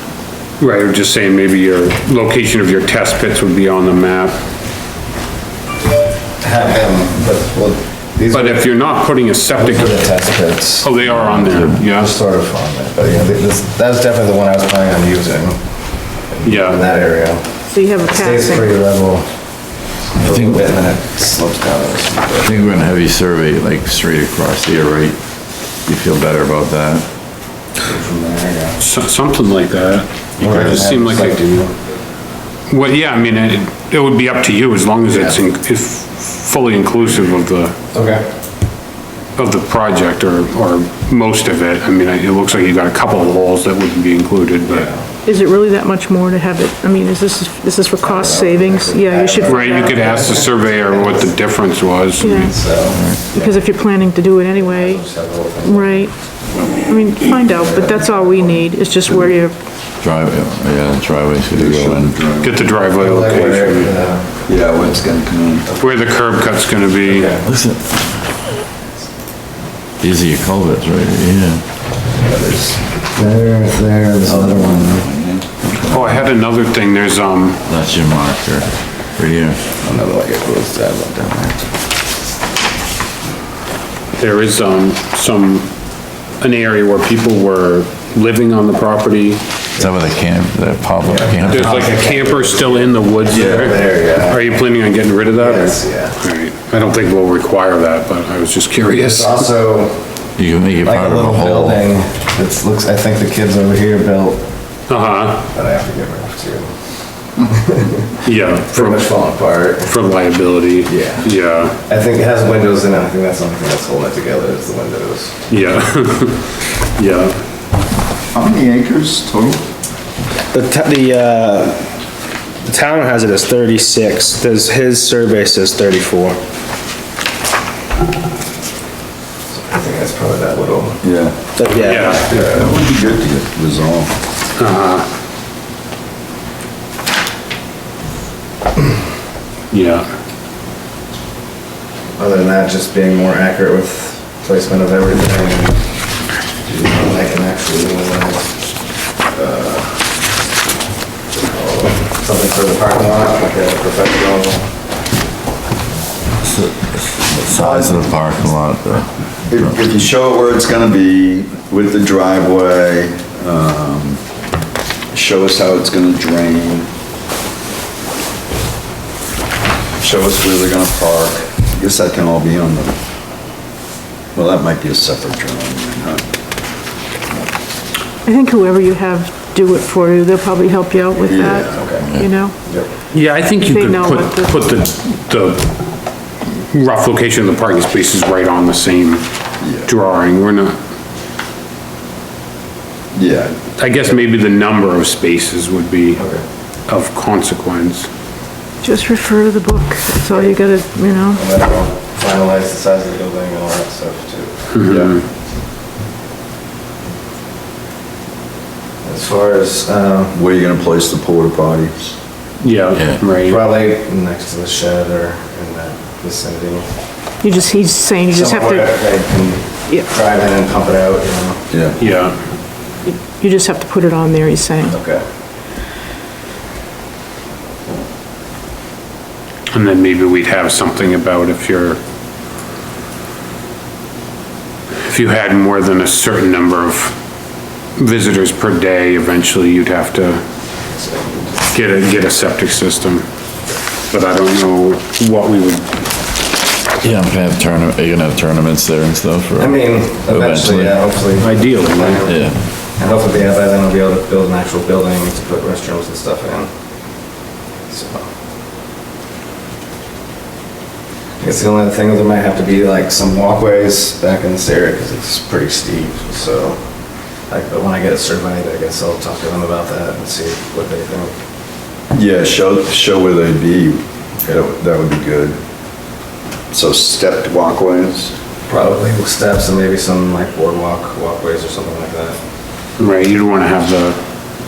Right, I'm just saying maybe your location of your test pits would be on the map. Have them, but, well, these are But if you're not putting a septic, these are the test pits. oh, they are on there, They're yeah, Sort of on it, but yeah, th- this, that was definitely the one I was planning on using in yeah. that area. So you have a Stays passing. pretty level. I think. And then it slopes down. a little. I think we're gonna have you survey like straight across here, right? You feel better about that? So- Something like that. Right. It just seemed like, I do. well, yeah, I mean, it, it would be up to you as long as it's, in- it's fully inclusive of the, Okay. of the project or, or most of it. I mean, it looks like you got a couple of holes that wouldn't be included, but, Is it really that much more to have it? I mean, is this, is this for cost savings? Yeah, you should. find right, you could out. ask the surveyor what the difference was. Yeah, So, because if you're planning to do it anyway, just have a little thing. right? I mean, find out, but that's all we need, is just where you're, Driveway, yeah, driveway's gonna go in. Get the driveway Like where, location, uh, Yeah, when it's gonna come in. where the curb cut's gonna be. Listen. These are your culverts, right? Yeah. There, there, this other one. Oh, I had another thing, there's, um, That's your marker, right here. Another like it goes down, down there. there is, um, some, an area where people were living on the property. Is that where the camp, that pop-up camp? There's like a camper still in the woods there. there, yeah. Are you planning on getting rid of that? or- Yes, yeah. All right, I don't think we'll require that, but I was just It's curious. also You can make it like part a of a little whole. building that's looks, I think the kids over here built, Uh-huh, that I have to get rid of too. yeah, Pretty for, much falling apart. for liability. Yeah. Yeah, I think it has windows in it. I think that's the only thing that's holding it together is the windows. yeah, yeah. How many acres total? The, t- the, uh, the town has it as thirty-six, there's, his survey says thirty-four. I think that's probably that little. Yeah. But yeah, Yeah, Yeah, that would be good to get resolved. yeah, Other than that, just being more accurate with placement of everything. and, you know, I can actually, do a little, uh, something for the parking lot, like a professional. Size of the parking lot, the If, if you show it where it's gonna be with the driveway, um, show us how it's gonna drain. Show us where they're gonna park. I guess that can all be on the, well, that might be a separate drawing, huh? I think whoever you have do it for you, they'll probably help you out with that, you know? yeah, I think you They could know put, what the- put the, the rough location of the parking spaces right on the same drawing, we're not, Yeah, I guess maybe the number of spaces would be of consequence. Just refer to the book, that's all you gotta, you know? And then I'll finalize the size of the building and all that stuff too. As far as, um, where you gonna place the porta potties? Yeah. Yeah, right, probably next to the shed or in that vicinity. You just, he's saying you just have Somewhere to, They can Yeah. drive in and pump it out, you know? Yeah. yeah, you just have to put it on there, he's saying. Okay. and then maybe we'd have something about if you're, if you had more than a certain number of visitors per day, eventually you'd have to uh, get a, get a septic system. But I don't know what we would, Yeah, I'm gonna have tournament, are you gonna have tournaments there and stuff? or- I mean, eventually, yeah, hopefully. Ideally, right? Yeah. And hopefully by then I'll be able to build an actual building to put restrooms and stuff in. So. I guess the only other thing, there might have to be like some walkways back in this area, because it's pretty steep, so. Like, but when I get it surveyed, I guess I'll talk to them about that and see what they think. Yeah, show, show where they'd be, that would- that would be good. So stepped walkways? Probably steps and maybe some like boardwalk, walkways or something like that. right, you'd wanna have the